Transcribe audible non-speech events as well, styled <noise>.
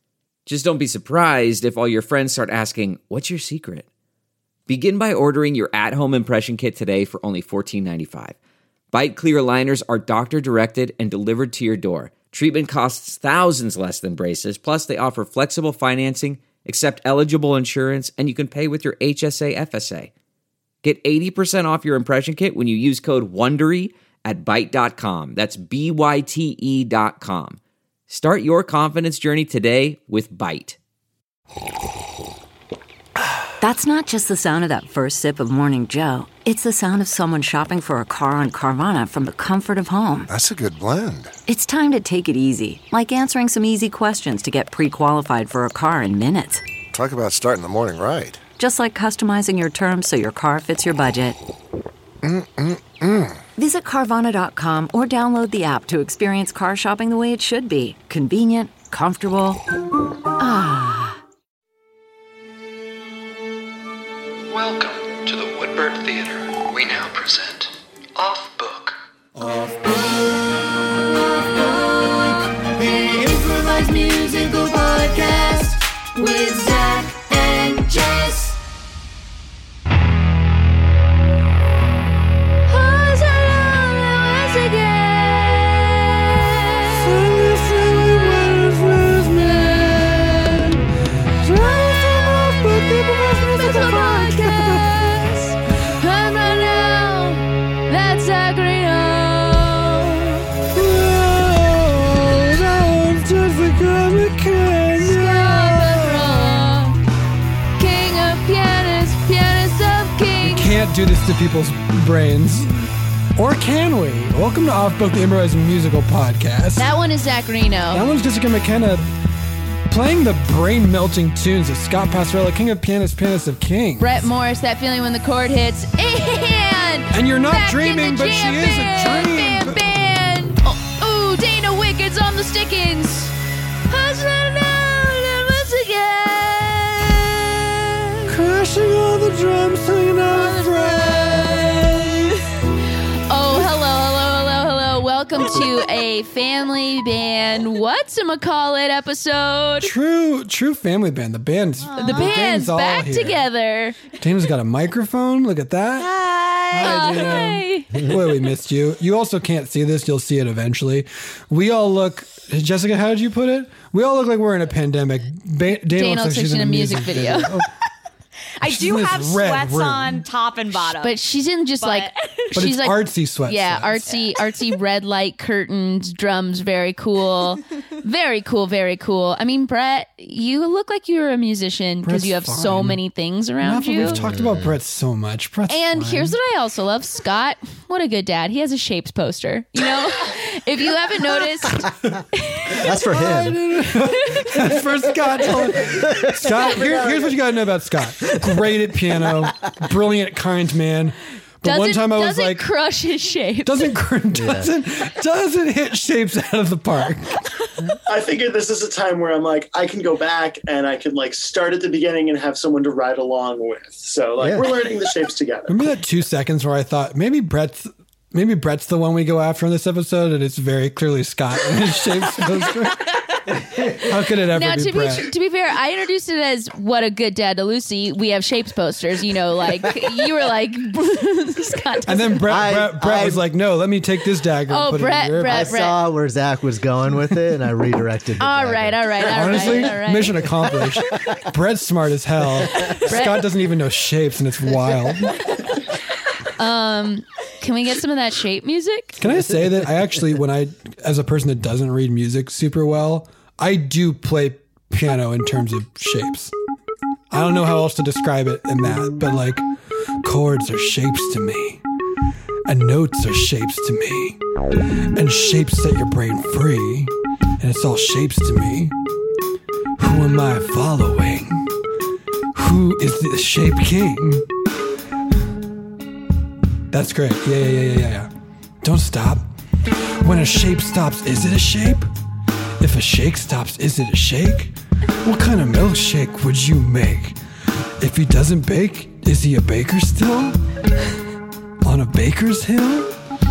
Just don't be surprised if all your friends start asking, What's your secret? Begin by ordering your at home impression kit today for only $14.95. Bite clear aligners are doctor directed and delivered to your door. Treatment costs thousands less than braces, plus, they offer flexible financing, accept eligible insurance, and you can pay with your HSA FSA. Get 80% off your impression kit when you use code WONDERY at Byte.com. That's B-Y-T-E E dot com. Start your confidence journey today with Byte. That's not just the sound of that first sip of Morning Joe. It's the sound of someone shopping for a car on Carvana from the comfort of home. That's a good blend. It's time to take it easy, like answering some easy questions to get pre qualified for a car in minutes. Talk about starting the morning right. Just like customizing your terms so your car fits your budget. Visit Carvana.com or download the app to experience car shopping the way it should be convenient, comfortable. Welcome to the Woodbird Theater. We now present Off Book. The improvised musical podcast with Zach and Jess. Who's alone once again? Friendly, friendly, waterproof man. Trying to off, but the improvised musical podcast. And right now, let's agree on. King of pianists, pianist of king. can't do this to people's brains. Or can we? Welcome to Off Book, the improvised musical podcast. That one is Zach Reno. That one's Jessica McKenna playing the brain melting tunes of Scott Passarella, King of Pianists, Pianist of Kings. Brett Morris, that feeling when the chord hits. And, And you're not back dreaming, in the but she jam is a band, dream. Band, band. Oh, ooh, Dana Wickens on the stickins. Hustling out and once again. Crashing all the drums, singing out of Oh, hello, hello, hello, hello. Welcome to a family band. What's a call it episode? True, true family band. The band's The band's all back here. together. Dana's got a microphone. Look at that. Oh, Dana. hey. Boy, we missed you. You also can't see this. You'll see it eventually. We all look, Jessica, how did you put it? We all look like we're in a pandemic. Ba- Dana, Dana looks like she's in a music video. Oh, I do in this have red sweats room. on top and bottom. But she's in just like <laughs> but she's it's like artsy sweat. yeah, artsy, artsy red light curtains, drums, very cool, very cool, very cool. I mean, Brett, you look like you're a musician because Brett's you have so fine. many things around Enough, you. we've talked about Brett so much. Brett's And fine. <laughs> here's what I also love Scott. What a good dad. He has a shapes poster. You know, if you haven't noticed, <laughs> That's <laughs> for him. for Scott. Tillman. Scott, here- here's what you got to know about Scott. Great at piano, brilliant, kind man. But doesn't, one time I was doesn't like, crush his shape. doesn't cr- <laughs> doesn't doesn't hit shapes out of the park. I figured this is a time where I'm like, I can go back and I can like start at the beginning and have someone to ride along with. So like Yeah. we're learning the shapes together. Remember that two seconds where I thought maybe Brett's maybe Brett's the one we go after in this episode, and it's very clearly Scott <laughs> and his shapes poster. <laughs> How could it ever Now be to be Brett? to be fair, I introduced it as "What a good dad to Lucy." We have shapes posters, you know. Like you were like <laughs> Scott. and then Brett, I- Brett, Brett I- was like, "No, let me take this dagger." and Oh, put Brett, it in I Brett, Brett. saw where Zach was going with it, and I redirected. the All dagger. right, all right, all right, Honestly, all right. <laughs> mission accomplished. Brett's smart as hell. Scott doesn't even know shapes, and it's wild. <laughs> Can we get some of that shape music? Can I say that I actually, when I, as a person that doesn't read music super well, I do play piano in terms of shapes. I don't know how else to describe it in that, but like chords are shapes to me, and notes are shapes to me, and shapes set your brain free, and it's all shapes to me. Who am I following? Who is the shape king? That's great. Yeah, yeah, yeah, yeah, yeah, yeah. Don't stop. When a shape stops, is it a shape? If a shake stops, is it a shake? What kind of milkshake would you make? If he doesn't bake, is he a baker still? on a baker's hill?